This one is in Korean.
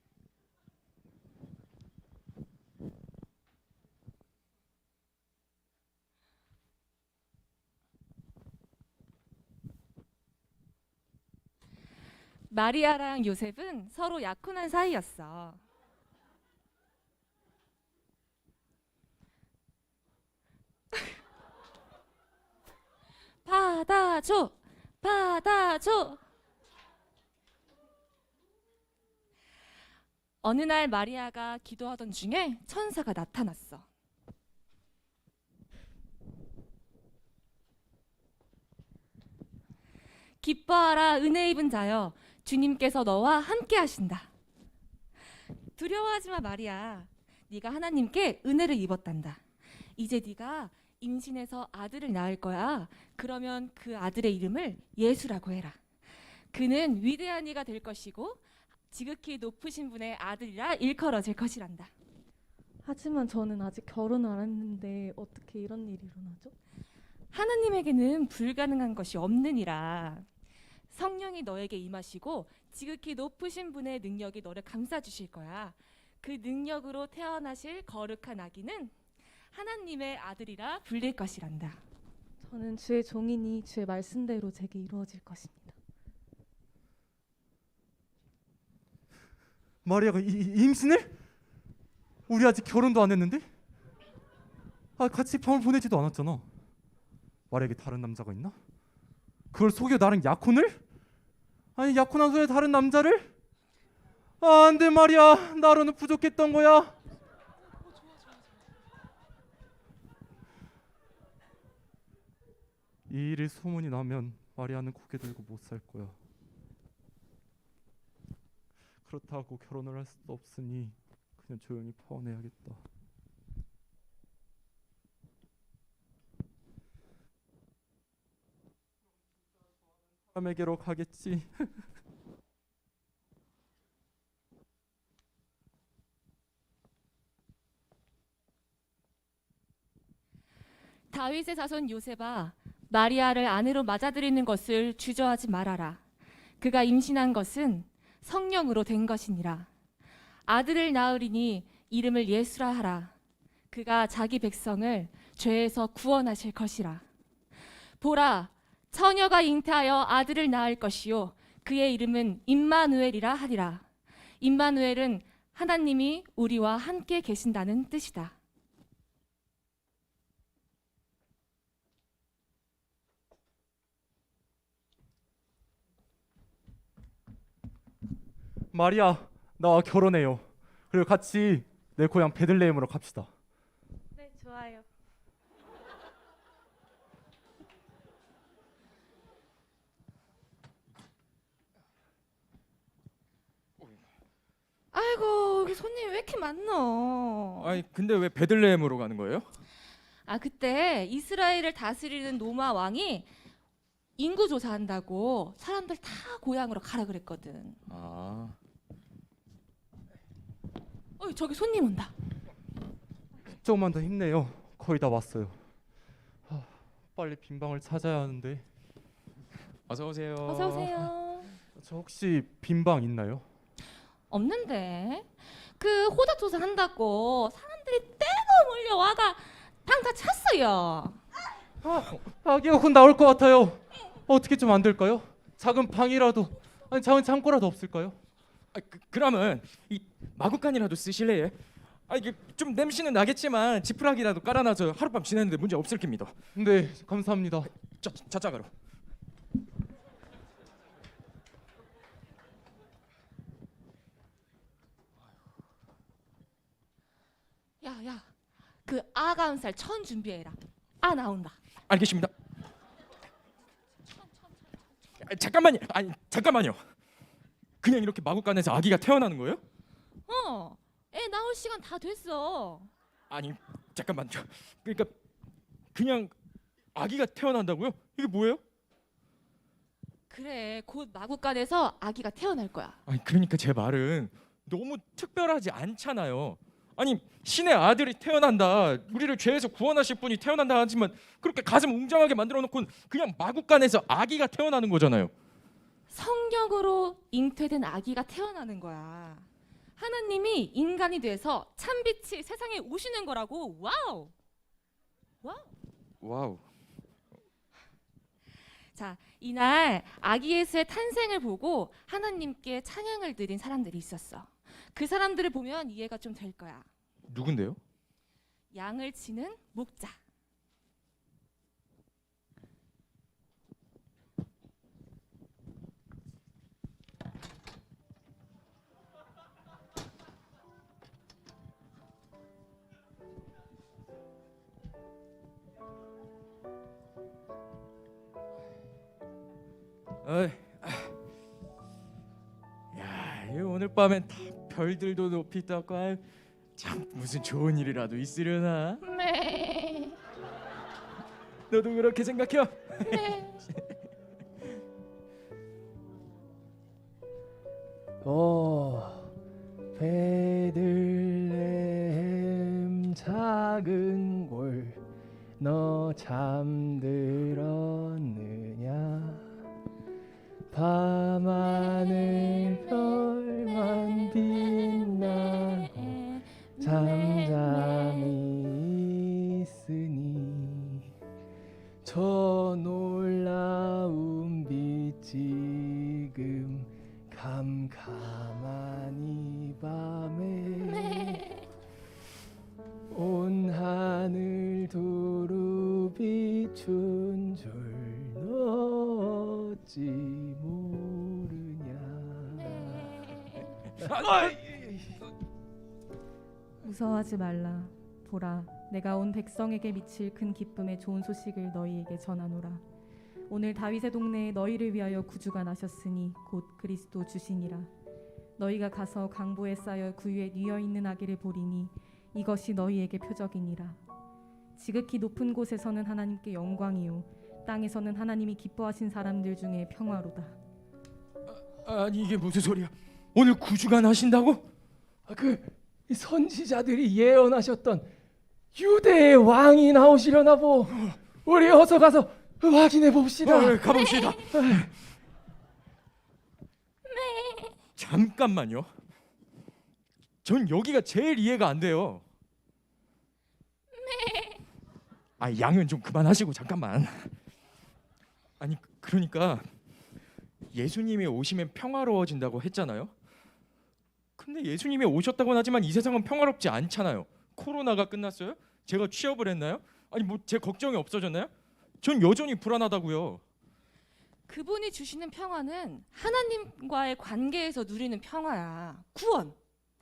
마리아랑 요셉은 서로 약혼한 사이였어. 받아줘, 받아줘. 어느 날 마리아가 기도하던 중에 천사가 나타났어. 기뻐하라 은혜 입은 자여 주님께서 너와 함께 하신다. 두려워하지 마 마리아. 네가 하나님께 은혜를 입었단다. 이제 네가 임신해서 아들을 낳을 거야. 그러면 그 아들의 이름을 예수라고 해라. 그는 위대한 이가 될 것이고 지극히 높으신 분의 아들이라 일컬어질 것이란다. 하지만 저는 아직 결혼을 안 했는데 어떻게 이런 일이 일어나죠? 하나님에게는 불가능한 것이 없느니라. 성령이 너에게 임하시고 지극히 높으신 분의 능력이 너를 감싸 주실 거야. 그 능력으로 태어나실 거룩한 아기는 하나님의 아들이라 불릴 것이란다. 저는 주의 종이니 주의 말씀대로 제게 이루어질 것입니다. 마리아가 이, 이- 임신을? 우리 아직 결혼도 안 했는데? 아 같이 밤을 보내지도 않았잖아. 마리아에게 다른 남자가 있나? 그걸 속여 나랑 약혼을? 아니 약혼한 손에 다른 남자를? 아, 안돼 마리아 나로는 부족했던 거야. 이 일이 소문이 나면 마리아는 고개 들고 못 살 거야. 그렇다고 결혼을 할 수도 없으니 그냥 조용히 파혼해야겠다. 사람에게로 가겠지. 다윗의 자손 요셉아 마리아를 아내로 맞아들이는 것을 주저하지 말아라. 그가 임신한 것은 성령으로 된 것이니라. 아들을 낳으리니 이름을 예수라 하라. 그가 자기 백성을 죄에서 구원하실 것이라. 보라 처녀가 잉태하여 아들을 낳을 것이요 그의 이름은 임마누엘이라 하리라. 임마누엘은 하나님이 우리와 함께 계신다는 뜻이다. 마리아 나와 결혼해요. 그리고 같이 내 고향 베들레헴으로 갑시다. 네, 좋아요. 아이고 여기 손님이 왜 이렇게 많노? 아니 근데 왜 베들레헴으로 가는 거예요? 아 그때 이스라엘을 다스리는 노마 왕이 인구 조사한다고 사람들 다 고향으로 가라 그랬거든. 아 어 저기 손님 온다. 조금만 더 힘내요. 거의 다 왔어요. 하, 빨리 빈 방을 찾아야 하는데 어서 오세요. 어서 오세요. 저 혹시 빈 방 있나요? 없는데 그 호적 조사 한다고 사람들이 떼고 몰려와가 방다 찼어요. 아기가 곧 나올 것 같아요. 어떻게 좀 안 될까요? 작은 방이라도 아니 작은 창고라도 없을까요? 아, 그, 그러면 이 마구간이라도 쓰실래요? 아 이게 좀 냄새는 나겠지만 지푸라기라도 깔아놔서 하룻밤 지내는데 문제 없을 겁니다. 네 감사합니다. 자, 자작으로. 야야 그 아가운살 천 준비해라. 아 나온다. 알겠습니다. 아, 잠깐만요. 아니 잠깐만요. 그냥 이렇게 마구간에서 아기가 태어나는 거예요? 어. 애 나올 시간 다 됐어. 아니 잠깐만요. 그러니까 그냥 아기가 태어난다고요? 이게 뭐예요? 그래 곧 마구간에서 아기가 태어날 거야. 아니 그러니까 제 말은 너무 특별하지 않잖아요. 아니 신의 아들이 태어난다. 우리를 죄에서 구원하실 분이 태어난다 하지만 그렇게 가슴 웅장하게 만들어 놓고 그냥 마구간에서 아기가 태어나는 거잖아요. 성령으로 잉태된 아기가 태어나는 거야. 하나님이 인간이 돼서 참빛이 세상에 오시는 거라고. 와우. 와우. 와우. 자, 이날 아기 예수의 탄생을 보고 하나님께 찬양을 드린 사람들이 있었어. 그 사람들을 보면 이해가 좀 될 거야. 누군데요? 양을 치는 목자. 어이, 아. 야, 오늘 밤엔 다 별들도 높이 아유, 참 무슨 좋은 일이라도 있으려나? 네. 너도 그렇게 생각해? 오 베들레헴 작은 골 너 잠들었느냐 밤하늘 별 저 놀라운 빛 지금 캄캄한 이 밤에 온 하늘 두루 비춘 줄 어찌 모르냐. 무서워하지 말라. 보라, 내가 온 백성에게 미칠 큰 기쁨의 좋은 소식을 너희에게 전하노라. 오늘 다윗의 동네에 너희를 위하여 구주가 나셨으니 곧 그리스도 주시니라. 너희가 가서 강보에 쌓여 구유에 뉘어 있는 아기를 보리니 이것이 너희에게 표적이니라. 지극히 높은 곳에서는 하나님께 영광이요 땅에서는 하나님이 기뻐하신 사람들 중에 평화로다. 아니 이게 무슨 소리야? 오늘 구주가 나신다고? 아, 그 선지자들이 예언하셨던 유대의 왕이 나오시려나 보 우리 어서 가서 확인해 봅시다 어, 가봅시다. 잠깐만요. 전 여기가 제일 이해가 안 돼요. 아 양은 좀 그만하시고 잠깐만. 아니 그러니까 예수님이 오시면 평화로워진다고 했잖아요. 근데 예수님이 오셨다고는 하지만 이 세상은 평화롭지 않잖아요. 코로나가 끝났어요? 제가 취업을 했나요? 아니 뭐 제 걱정이 없어졌나요? 전 여전히 불안하다고요. 그분이 주시는 평화는 하나님과의 관계에서 누리는 평화야. 구원.